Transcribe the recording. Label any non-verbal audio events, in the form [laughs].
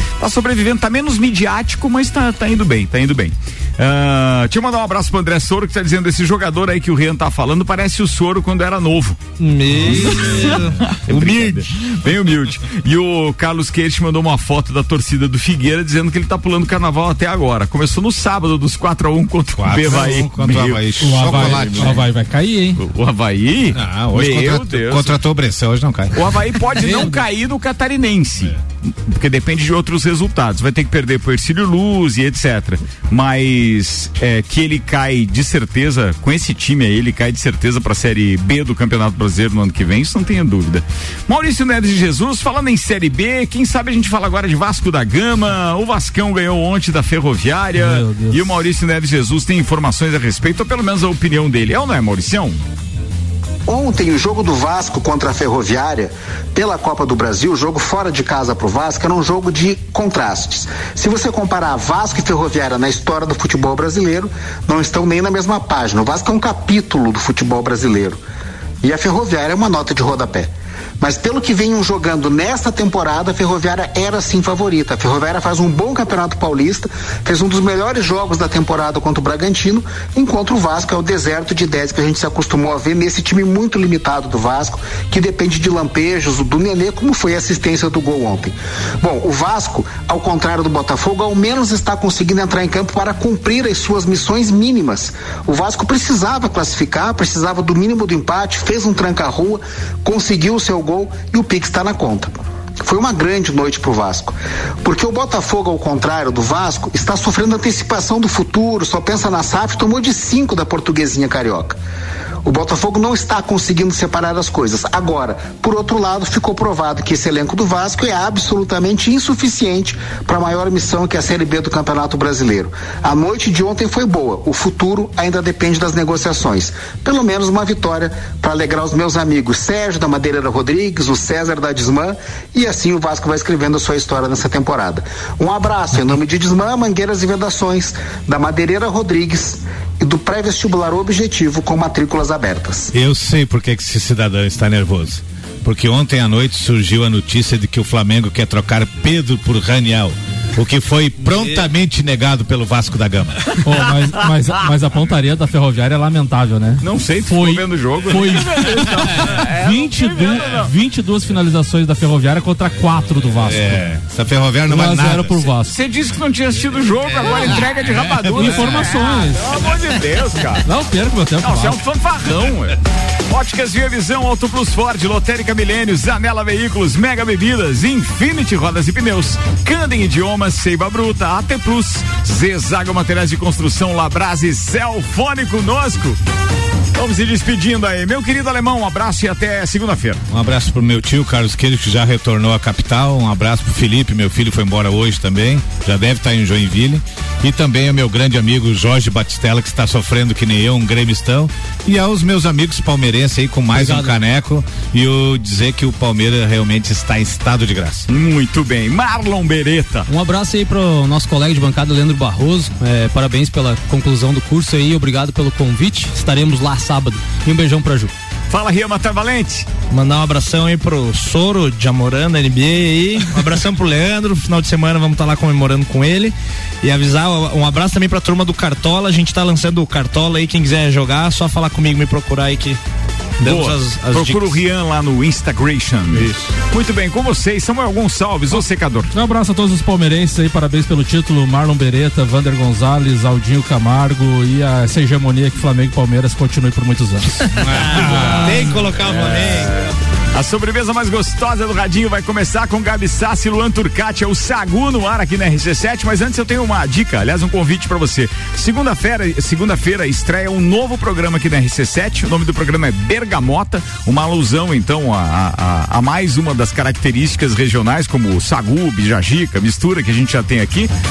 Tá sobrevivendo, tá menos midiático, mas tá, tá indo bem, tá indo bem. Ah, deixa eu mandar um abraço pro André Soro que tá dizendo esse jogador aí que o Rian tá falando parece o Soro quando era novo. Meu. humilde. Bem humilde. E o Carlos Queixe mandou uma foto da torcida do Figueira dizendo que ele tá pulando carnaval até agora. Começou no sábado dos 4 a 1 contra o 4 a 1 Bevaí. contra o Havaí. O Havaí, Chocolate. o Havaí vai cair, hein? O Havaí? Ah, hoje Meu contratou, Deus. contratou o hoje não cai. O Havaí pode não cair no catarinense. Porque depende de outros resultados. Vai ter que perder pro Ercílio Luz e etc. Mas é, que ele cai de certeza, com esse time aí, ele cai de certeza pra Série B do Campeonato Brasileiro no ano que vem, isso não tenha dúvida. Maurício Neves de Jesus, falando em Série B, quem sabe a gente fala agora de Vasco da Gama. O Vascão ganhou ontem da Ferroviária. E o Maurício Neves de Jesus tem informações a respeito, ou pelo menos a opinião dele. É ou não é, Mauricião? Ontem, o jogo do Vasco contra a Ferroviária, pela Copa do Brasil, o jogo fora de casa pro Vasco, era um jogo de contrastes. Se você comparar Vasco e Ferroviária na história do futebol brasileiro, não estão nem na mesma página. O Vasco é um capítulo do futebol brasileiro. E a Ferroviária é uma nota de rodapé. Mas pelo que venham jogando nesta temporada, a Ferroviária era sim favorita. A Ferroviária faz um bom campeonato paulista, fez um dos melhores jogos da temporada contra o Bragantino, enquanto o Vasco é o deserto de ideias que a gente se acostumou a ver nesse time muito limitado do Vasco, que depende de lampejos, do Nenê, como foi a assistência do gol ontem. Bom, o Vasco, ao contrário do Botafogo, ao menos está conseguindo entrar em campo para cumprir as suas missões mínimas. O Vasco precisava classificar, precisava do mínimo do empate, fez um tranca-rua, conseguiu o seu gol e o Pix está na conta. Foi uma grande noite pro Vasco. Porque o Botafogo, ao contrário do Vasco, está sofrendo antecipação do futuro, só pensa na SAF, tomou de cinco da portuguesinha carioca. O Botafogo não está conseguindo separar as coisas. Agora, por outro lado, ficou provado que esse elenco do Vasco é absolutamente insuficiente para a maior missão que é a Série B do Campeonato Brasileiro. A noite de ontem foi boa. O futuro ainda depende das negociações. Pelo menos uma vitória para alegrar os meus amigos Sérgio da Madeireira Rodrigues, o César da Desmã e assim o Vasco vai escrevendo a sua história nessa temporada. Um abraço em nome de Desmã, Mangueiras e Vedações, da Madeireira Rodrigues e do pré-vestibular Objetivo com matrículas abertas. Eu sei por que esse cidadão está nervoso. Porque ontem à noite surgiu a notícia de que o Flamengo quer trocar Pedro por Raniel. O que foi prontamente negado pelo Vasco da Gama. Pô, mas, mas, mas a pontaria da Ferroviária é lamentável, né? Não sei, Foi- vendo o jogo. Foi [laughs] É, 22, 22 finalizações da Ferroviária contra 4 do Vasco. É, essa Ferroviária não 1 a vale 0 nada. pro Vasco. Você disse que não tinha assistido o jogo, agora entrega de rapadura. Informações. Pelo amor de Deus, cara. Não perca meu tempo. Não, você é um fanfarrão, ué. Óticas Via Visão, Auto Plus Ford, Lotérica Milênios, Zanela Veículos, Mega Bebidas, Infinity Rodas e Pneus, Candem Idiomas, Seiva Bruta, AT Plus, Zezago Materiais de Construção, Labrase, Celfone conosco. Vamos se despedindo aí. Meu querido alemão, um abraço e até segunda-feira. Um abraço pro meu tio Carlos Queijo, que já retornou à capital. Um abraço pro Felipe, meu filho foi embora hoje também. Já deve estar em Joinville. E também ao meu grande amigo Jorge Batistella, que está sofrendo que nem eu, um gremistão. E aos meus amigos palmeirenses aí com mais Obrigado. um caneco. E o dizer que o Palmeiras realmente está em estado de graça. Muito bem. Marlon Beretta. Um abraço aí pro nosso colega de bancada, Leandro Barroso. É, parabéns pela conclusão do curso aí, obrigado pelo convite. Estaremos lá sábado. E um beijão pra Ju. Fala, Ria Matar Valente. Mandar um abração aí pro Soro de Amorã da NBA aí. Um abração pro Leandro. Final de semana vamos estar lá comemorando com ele. E avisar, um abraço também pra turma do Cartola. A gente tá lançando o Cartola aí. Quem quiser jogar, só falar comigo, me procurar aí que damos Boa. as, as Procura o dicas. Rian lá no Instagration. Isso. Muito bem, com vocês, Samuel Gonçalves, o secador. Um abraço a todos os palmeirenses aí, parabéns pelo título, Marlon Beretta, Vander Gonzalez, Aldinho Camargo e a, essa hegemonia que Flamengo e Palmeiras continue por muitos anos. [laughs] Tem que colocar o Flamengo. A sobremesa mais gostosa do Radinho vai começar com Gabi Sassi e Luan Turcati, é o Sagu no ar aqui na RC7, mas antes eu tenho uma dica, aliás, um convite pra você. Segunda-feira, segunda-feira estreia um novo programa aqui na RC7, o nome do programa é Bergamota, uma alusão então a, a- a mais uma das características regionais como Sagu, Bijajica, mistura que a gente já tem aqui.